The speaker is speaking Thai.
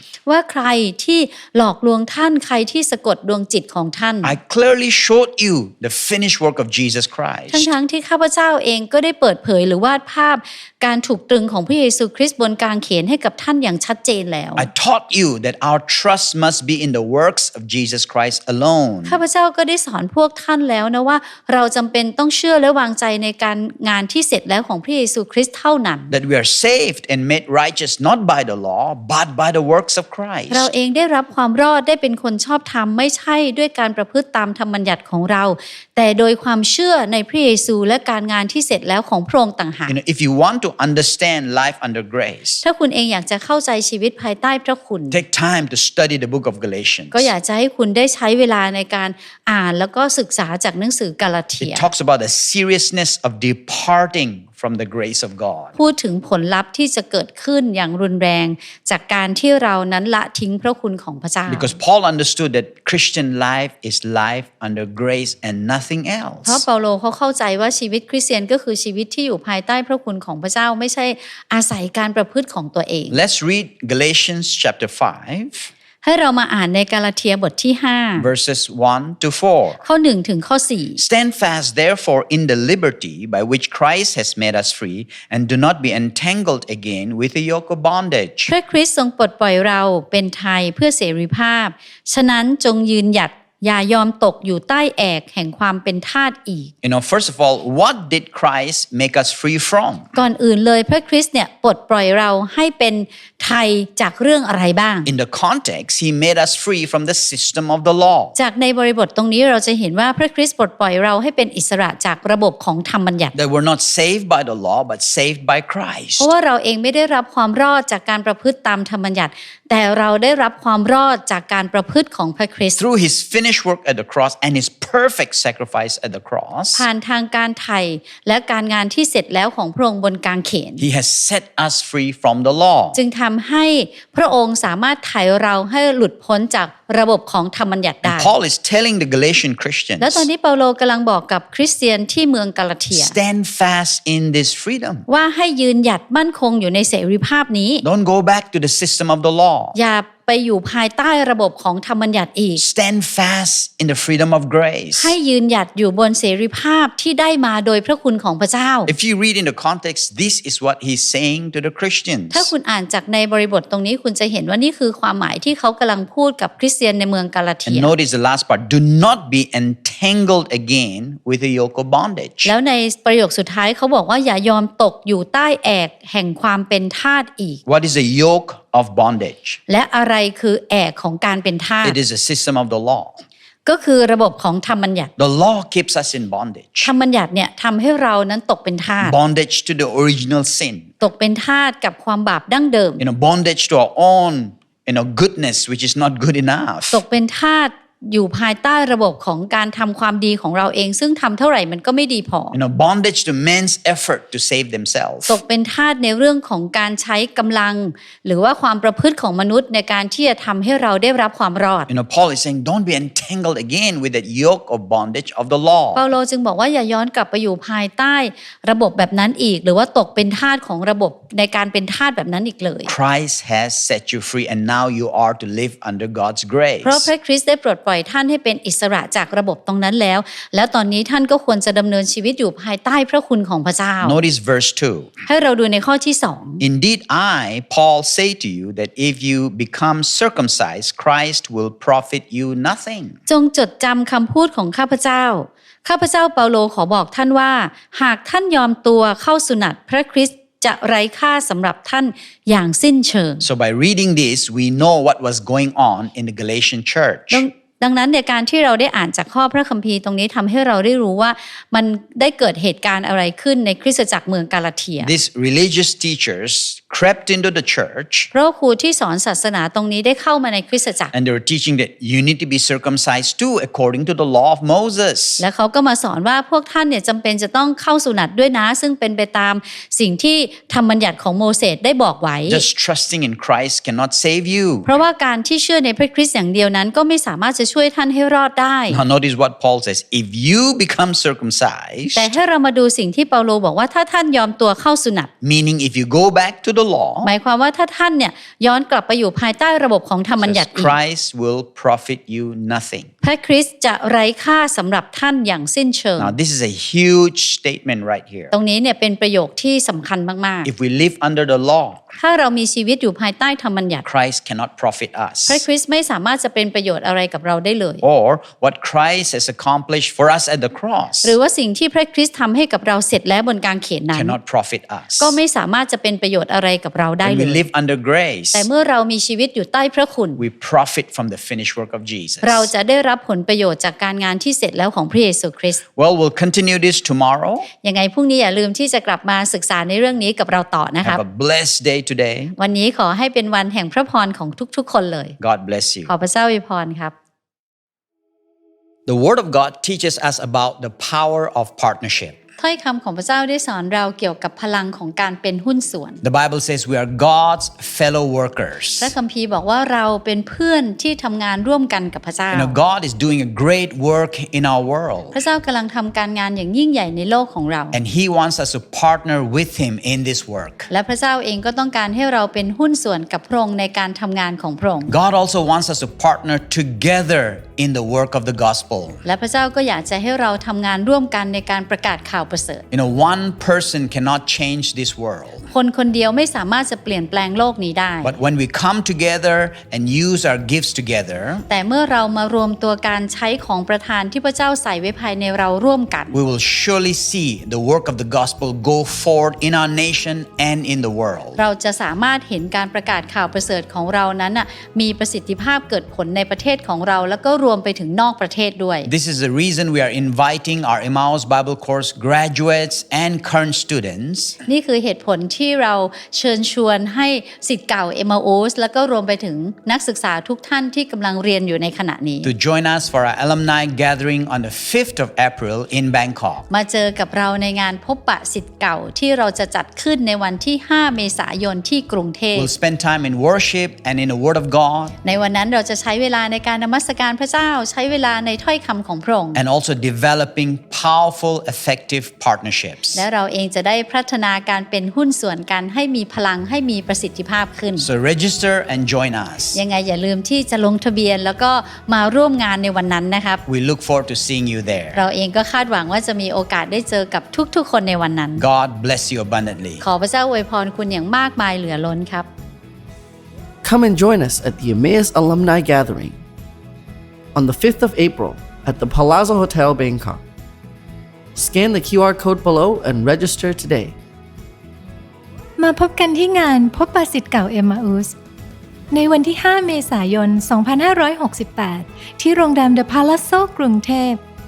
ว่าใครที่หลอกลวงท่านใครที่สะกดดวงจิตของท่าน I clearly showed you the finished work of Jesus ทั้ง Christ. ทั้งๆที่ข้าพเจ้าเองก็ได้เปิดเผยหรือวาดภาพการถูกตรึงของพระเยซูคริสต์บนกางเขนให้กับท่านอย่างชัดเจนแล้ว I taught you that our trust must be in the works of Jesus Christ alone. ข้าพเจ้าก็ได้สอนพวกท่านแล้วนะว่า เราจำเป็นต้องเชื่อและวางใจในการงานที่เสร็จแล้วของพระเยซูคริสต์เท่านั้น That we are saved and made righteous not by the law, but by the works of Christ. เราเองได้รับความรอดได้เป็นคนชอบธรรมไม่ใช่ด้วยการประพฤติตามธรรมบัญญัติของเรา แต่โดยความเชื่อในพระเยซูและการงานที่เสร็จแล้วของพระองค์ต่างหาก You know, if you want to understand life under grace, ถ้าคุณเองอยากจะเข้าใจชีวิตภายใต้พระคุณ take time to study the book of Galatians. ก็อยากจะให้คุณได้ใช้เวลาในการอ่านแล้วก็ศึกษาจากหนังสือกาลาเทีย It talks about the seriousness of departing from the grace of God. พูดถึงผลลัพธ์ที่จะเกิดขึ้นอย่างรุนแรง จากการที่เรานั้นละทิ้งพระคุณของพระเจ้า Because Paul understood that Christian life is life under grace and nothing เพราะ else. เปาโลเขาเข้าใจว่าชีวิตคริสเตียนก็คือชีวิตที่อยู่ภายใต้พระคุณของพระเจ้าไม่ใช่อาศัยการประพฤติของตัวเอง Let's read Galatians chapter 5, ให้เรามาอ่านในกาลาเทียบทที่ verses 1 to 4. 5ข้อ1ถึงข้อ 4 Stand fast, therefore, in the liberty by which Christ has made us free, and do not be entangled again with the yoke of bondage. พระคริสต์ทรงปลดปล่อยเราเป็นไทยเพื่อเสรีภาพ ฉะนั้นจงยืนหยัด อย่ายอมตกอยู่ใต้แอกแห่งความเป็นทาสอีก You know, first of all, what did Christ make us free from? ก่อนอื่นเลยพระคริสต์เนี่ยปลดปล่อยเราให้เป็นไทยจากเรื่องอะไรบ้าง In the context, he made us free from the system of the law. จากในบริบทตรงนี้เราจะเห็นว่าพระคริสต์ปลดปล่อยเราให้เป็นอิสระจากระบบของธรรมบัญญัติ That we're not saved by the law, but saved by เพ Christ. ราะว่าเราเองไม่ได้รับความรอดจากการประพฤติตามธรรมบัญญัติ แต่เราได้รับความรอดจากการประพฤติของพระคริสต์ Through his finished work at the cross and his perfect sacrifice at the cross, ผ่านทางการไถ่และการงานที่เสร็จแล้วของพระองค์บนกางเขน he has set us free from the law. จึงทำให้พระองค์สามารถไถ่เราให้หลุดพ้นจากระบบของธรรมบัญญัติได้ Paul is telling the Galatian Christians, แล้วตอนนี้เปาโลกำลังบอกกับคริสเตียนที่เมืองกาลาเทีย stand fast in this freedom. ว่าให้ยืนหยัดมั่นคงอยู่ในเสรีภาพนี้ Don't go back to the system of the law. อย่าไปอยู่ภายใต้ระบบของธรรมบัญญัติอีก Stand fast in the freedom of grace. ให้ยืนหยัดอยู่บนเสรีภาพที่ได้มาโดยพระคุณของพระเจ้า If you read in the context, this is what he's saying to the Christians. ถ้าคุณอ่านจากในบริบทตรงนี้คุณจะเห็นว่านี่คือความหมายที่เขากำลังพูดกับคริสเตียนในเมืองกาลาเที And ย notice the last part do not be entangled again with the yoke of bondage. แล้วในประโยคสุดท้ายเขาบอกว่าอย่ายอมตกอยู่ใต้แอกแห่งความเป็นทาสอีก What is a yoke of bondage? และอะไรคือแอกของการเป็นทาส It is a system of the law. ก็คือระบบของธรรมบัญญัติ The law keeps us in bondage. ธรรมบัญญัติเนี่ยทำให้เรานั้นตกเป็นทาส Bondage to the original sin. ตกเป็นทาสกับความบาปดั้งเดิม You know, bondage to our own, you know goodness which is not good enough. ตกเป็นทาส อยู่ภายใต้ระบบของการทำความดีของเราเอง ซึ่งทำเท่าไหร่มันก็ไม่ดีพอ You know, bondage to men's effort to save themselves. ตกเป็นทาสในเรื่องของการใช้กำลัง หรือว่าความประพฤติของมนุษย์ในการที่จะทำให้เราได้รับความรอด You know, Paul is saying, don't be entangled again with that yoke of bondage of the เปา law. โลจึงบอกว่าอย่าย้อนกลับไปอยู่ภายใต้ระบบแบบนั้นอีก หรือว่าตกเป็นทาสของระบบในการเป็นทาสแบบนั้นอีกเลย Christ has set you free, and now you are to live under God's เพราะ grace. พระคริสต์ได้ปลดปล่อยล่อยท่านให้เป็นอิสระจากระบบตรงนั้นแล้ว แล้วตอนนี้ท่านก็ควรจะดำเนินชีวิตอยู่ภายใต้พระคุณของพระเจ้า Notice verse 2. ให้เราดูในข้อที่สอง Indeed, I, Paul, say to you that if you become circumcised, Christ will profit you nothing. จงจดจำคำพูดของข้าพเจ้าข้าพเจ้าเปาโลขอบอกท่านว่า หากท่านยอมตัวเข้าสุนัตพระคริสต์จะไร้ค่าสำหรับท่านอย่างสิ้นเชิง So, by reading this, we know what was going on in the Galatian church. ดังดังนั้นในการที่เราได้อ่านจากข้อพระคัมภีร์ตรงนี้ทำให้เราได้รู้ว่ามันได้เกิดเหตุการณ์อะไรขึ้นในคริสตจักรเมืองกาลาเทีย These religious teachers crept into the church เพราะครูที่สอนศาสนาตรงนี้ได้เข้ามาในคริสตจักร and they were teaching that you need to be circumcised too, according to the law of Moses. และเขาก็มาสอนว่าพวกท่านเนี่ยจำเป็นจะต้องเข้าสุนัตด้วยนะ ซึ่งเป็นไปตามสิ่งที่ธรรมบัญญัติของโมเสสได้บอกไว้ Just trusting in Christ cannot save you. เพราะว่าการที่เชื่อในพระคริสต์อย่างเดียวนั้นก็ไม่สามารถจะช่วยท่านให้รอดได้ Now, notice what Paul says if you become circumcised, แต่ถ้าเรามาดูสิ่งที่เปาโลบอกว่าถ้าท่านยอมตัวเข้าสุนัต meaning if you go back to the law, หมายความว่าถ้าท่านเนี่ยย้อนกลับไปอยู่ภายใต้ระบบของธรรมบัญ says ญัติอีก Christ will profit you nothing. พระคริสต์จะไร้ค่าสำหรับท่านอย่างสิ้นเชิง Now, this is a huge statement right here. ตรงนี้เนี่ยเป็นประโยคที่สำคัญมาก If we live under the law, ๆถ้าเรามีชีวิตอยู่ภายใต้ธรรมบัญญัติ Christ cannot profit พระ us. คริสต์ไม่สามารถจะเป็นประโยชน์อะไรกับเราได้เลย Or what Christ has accomplished for us at the cross หรือว่าสิ่งที่พระคริสต์ทำให้กับเราเสร็จแล้วบนกางเขนนั้น cannot profit us. ก็ไม่สามารถจะเป็นประโยชน์อะไรกับเราได้ When เล we ย live under grace, แต่เมื่อเรามีชีวิตอยู่ใต้พระคุณ we profit from the finished work of Jesus. เราจะได้รับผลประโยชน์จากการงานที่เสร็จแล้วของพระเยซูคริสต์ Well, we'll continue this tomorrow. ยังไงพรุ่งนี้อย่าลืมที่จะกลับมาศึกษาในเรื่องนี้กับเราต่อนะครับ Have a blessed day today. วันนี้ขอให้เป็นวันแห่งพระพรของทุกๆ คนเลย God bless you. ขอพระเจ้าอวยพรครับ The Word of God teaches us about the power of partnership. ถ้อยคำของพระเจ้าได้สอนเราเกี่ยวกับพลังของการเป็นหุ้นส่วน The Bible says we are God's fellow workers. พระคัมภีร์บอกว่าเราเป็นเพื่อนที่ทำงานร่วมกันกับพระเจ้า You know, God is doing a great work in our world. พระเจ้ากำลังทำการงานอย่างยิ่งใหญ่ในโลกของเรา And He wants us to partner with Him in this work. และพระเจ้าเองก็ต้องการให้เราเป็นหุ้นส่วนกับพระองค์ในการทำงานของพระองค์ God also wants us to partner together in the work of the gospel. และพระเจ้าก็อยากจะให้เราทำงานร่วมกันในการประกาศข่าวประเสริฐ You know, one person cannot change this world. คนคนเดียวไม่สามารถจะเปลี่ยนแปลงโลกนี้ได้ But when we come together and use our gifts together, แต่เมื่อเรามารวมตัวการใช้ของประทานที่พระเจ้าใส่ไว้ภายในเราร่วมกัน we will surely see the work of the gospel go forward in our nation and in the world. เราจะสามารถเห็นการประกาศข่าวประเสริฐของเรานั้นน่ะมีประสิทธิภาพเกิดผลในประเทศของเราแล้วก็รวมไปถึงนอกประเทศด้วย This is the reason we are inviting our Emmaus Bible course graduates and current students นี่คือเหตุผลที่เราเชิญชวนให้สิทธิ์เก่า m อ o s แล้วก็รวมไปถึงนักศึกษาทุกท่านที่กำลังเรียนอยู่ในขณะนี้ to join us for our alumni gathering on the 5th of April in Bangkok. มาเจอกับเราในงานพบปะสิทธิ์เก่าที่เราจะจัดขึ้นในวันที่ 5 เมษายนที่กรุงเทพ We'll spend time in worship and in the Word of God ในวันนั้นเราจะใช้เวลาในการนมัสการพระเจ้าใช้เวลาในถ้อยคำของพระองค์ and also developing powerful, effective partnerships. และเราเองจะได้พัฒนาการเป็นหุ้นส่วนกันให้มีพลังให้มีประสิทธิภาพขึ้น So register and join us. ยังไงอย่าลืมที่จะลงทะเบียนแล้วก็มาร่วมงานในวันนั้นนะครับ We look forward to seeing you there. เราเองก็คาดหวังว่าจะมีโอกาสได้เจอกับทุกๆ คนในวันนั้น God bless you abundantly. ขอพระเจ้าอวยพรคุณอย่างมากมายเหลือล้นครับ Come and join us at the Emmaus Alumni Gathering on the 5th of April at the Palazzo Hotel Bangkok. Scan the QR code below and register today. มาพบกันที่งานพบปะสิทธิ์เก่าเอมมาอุสในวันที่ 5 เมษายน 2568 ที่โรงแรมเดอะพาลาโซกรุงเทพ